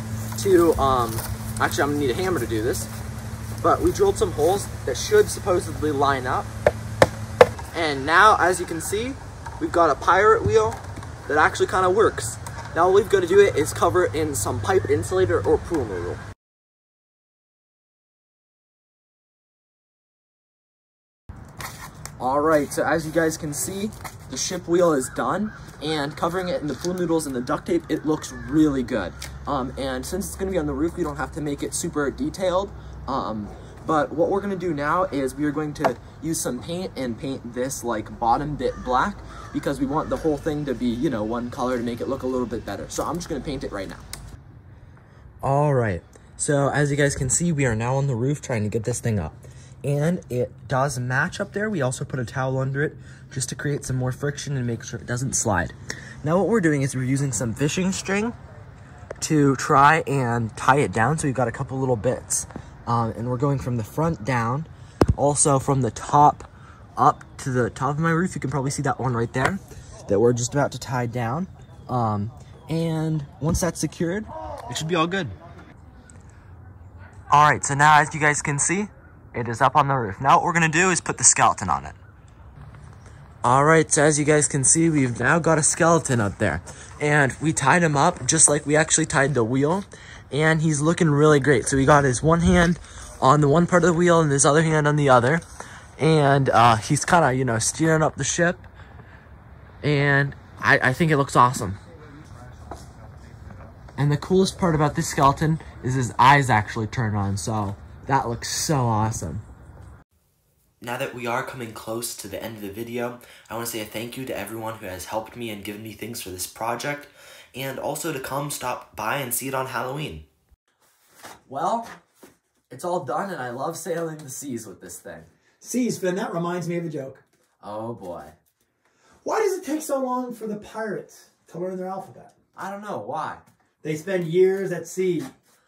to, um, actually I'm gonna need a hammer to do this, but we drilled some holes that should supposedly line up. And now, as you can see, we've got a pirate wheel that actually kind of works. Now all we've got to do it is cover it in some pipe insulator or pool noodle. Alright, so as you guys can see, the ship wheel is done, and covering it in the pool noodles and the duct tape, it looks really good. Um, and since it's going to be on the roof, we don't have to make it super detailed. Um, but what we're to do now is we are going to use some paint and paint this like bottom bit black because we want the whole thing to be, you know, one color to make it look a little bit better. So I'm just to paint it right now. All right. So as you guys can see, we are now on the roof trying to get this thing up and it does match up there. We also put a towel under it just to create some more friction and make sure it doesn't slide. Now what we're doing is we're using some fishing string to try and tie it down. So we've got a couple little bits um, and we're going from the front down, also from the top up to the top of my roof. You can probably see that one right there that we're just about to tie down. Um, and once that's secured, it should be all good. All right, so now as you guys can see, it is up on the roof. Now what we're gonna do is put the skeleton on it. All right, so as you guys can see, we've now got a skeleton up there. And we tied him up just like we actually tied the wheel. And he's looking really great. So he got his one hand on the one part of the wheel and his other hand on the other. And uh, he's kind of, you know, steering up the ship. And I, I think it looks awesome. And the coolest part about this skeleton is his eyes actually turn on. So that looks so awesome. Now that we are coming close to the end of the video, I want to say a thank you to everyone who has helped me and given me things for this project, and also to come stop by and see it on Halloween. Well, it's all done, and I love sailing the seas with this thing. Seas, Finn, that reminds me of a joke. Oh boy. Why does it take so long for the pirates to learn their alphabet? I don't know, why? They spend years at sea